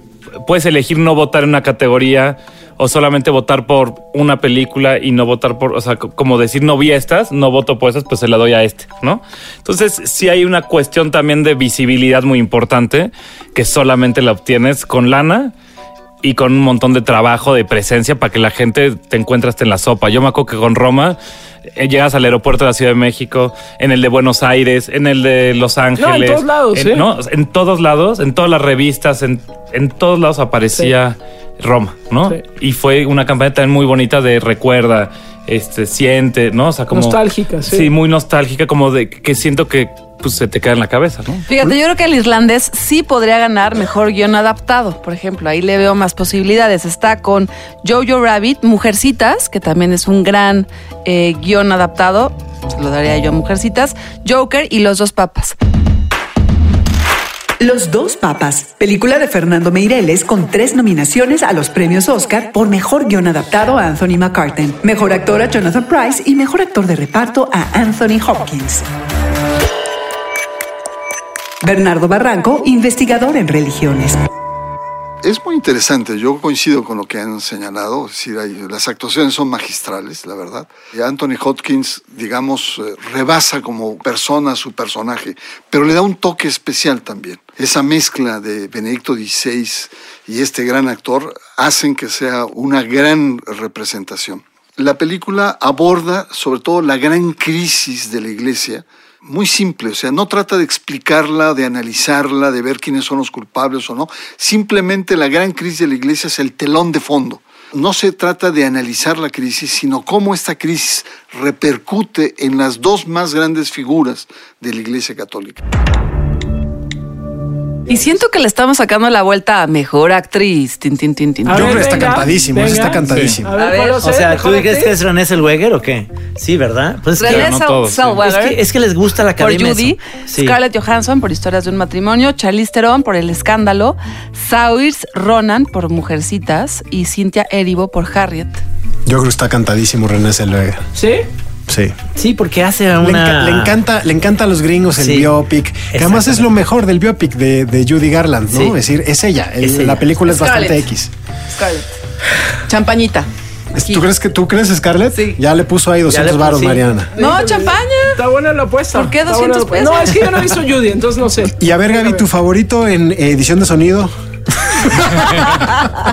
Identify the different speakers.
Speaker 1: puedes elegir no votar en una categoría o solamente votar por una película y no votar por, o sea, co- como decir no vi estas, no voto por esas, pues se la doy a este, ¿no? Entonces, sí hay una cuestión también de visibilidad muy importante que solamente la obtienes con lana y con un montón de trabajo, de presencia para que la gente te encuentre en la sopa. Yo me acuerdo que con Roma llegas al aeropuerto de la Ciudad de México, en el de Buenos Aires, en el de Los Ángeles.
Speaker 2: todos lados,
Speaker 1: en,
Speaker 2: ¿eh?
Speaker 1: no, en todos lados, en todas las revistas, en, en todos lados aparecía Roma, ¿no?
Speaker 2: Sí.
Speaker 1: Y fue una campaña también muy bonita de recuerda, este, siente, ¿no? O sea, como.
Speaker 2: Nostálgica, sí.
Speaker 1: Sí, muy nostálgica, como de que siento que pues, se te queda en la cabeza, ¿no?
Speaker 3: Fíjate, yo creo que el irlandés sí podría ganar mejor guion adaptado. Por ejemplo, ahí le veo más posibilidades. Está con Jojo Rabbit, Mujercitas, que también es un gran eh, guion adaptado. Se lo daría yo a Mujercitas. Joker y Los dos papas.
Speaker 4: Los dos papas, película de Fernando Meireles con tres nominaciones a los premios Oscar por mejor guion adaptado a Anthony McCartan, mejor actor a Jonathan Price y mejor actor de reparto a Anthony Hopkins. Bernardo Barranco, investigador en religiones.
Speaker 5: Es muy interesante, yo coincido con lo que han señalado, es las actuaciones son magistrales, la verdad. Y Anthony Hopkins, digamos, eh, rebasa como persona su personaje, pero le da un toque especial también. Esa mezcla de Benedicto XVI y este gran actor hacen que sea una gran representación. La película aborda sobre todo la gran crisis de la iglesia, muy simple, o sea, no trata de explicarla, de analizarla, de ver quiénes son los culpables o no. Simplemente la gran crisis de la iglesia es el telón de fondo. No se trata de analizar la crisis, sino cómo esta crisis repercute en las dos más grandes figuras de la iglesia católica.
Speaker 3: Y siento que le estamos sacando la vuelta a mejor actriz. Tin, tin, tin, tin.
Speaker 6: Yo creo que está cantadísimo, está cantadísimo.
Speaker 2: A ver, ¿cuál va a
Speaker 7: O sea, ¿tú
Speaker 2: ¿Mejor
Speaker 7: crees que es René Zellweger o qué? Sí, ¿verdad? Pues es que,
Speaker 1: no todos, sí.
Speaker 7: Es que, es que les gusta la
Speaker 3: por
Speaker 7: academia.
Speaker 3: Judy,
Speaker 7: eso. Sí.
Speaker 3: Scarlett Johansson por Historias de un matrimonio, Charlize Theron por El escándalo, Saoirse Ronan por Mujercitas y Cynthia Erivo por Harriet.
Speaker 6: Yo creo que está cantadísimo René Zellweger.
Speaker 2: ¿Sí?
Speaker 6: Sí.
Speaker 7: Sí, porque hace
Speaker 6: Le,
Speaker 7: una...
Speaker 6: enca- le encanta, le encanta a los gringos el
Speaker 7: Sí,
Speaker 6: biopic, que además es lo mejor del biopic de, de Judy Garland, ¿no?
Speaker 7: Sí.
Speaker 6: Es decir, es ella. el-
Speaker 7: Es
Speaker 6: La película es bastante. X.
Speaker 3: Scarlett. Champañita.
Speaker 6: ¿Tú crees que tú crees, Scarlett?
Speaker 3: Sí.
Speaker 6: Ya le puso ahí 200
Speaker 7: le
Speaker 6: varos, Mariana.
Speaker 3: No, champaña.
Speaker 2: Está buena la apuesta.
Speaker 3: ¿Por qué
Speaker 2: Está buena la
Speaker 3: 200
Speaker 2: apuesta. No,
Speaker 3: pesos?
Speaker 2: es que yo no he visto Judy, entonces no sé.
Speaker 6: Y a ver, Gaby, tu favorito en edición de sonido.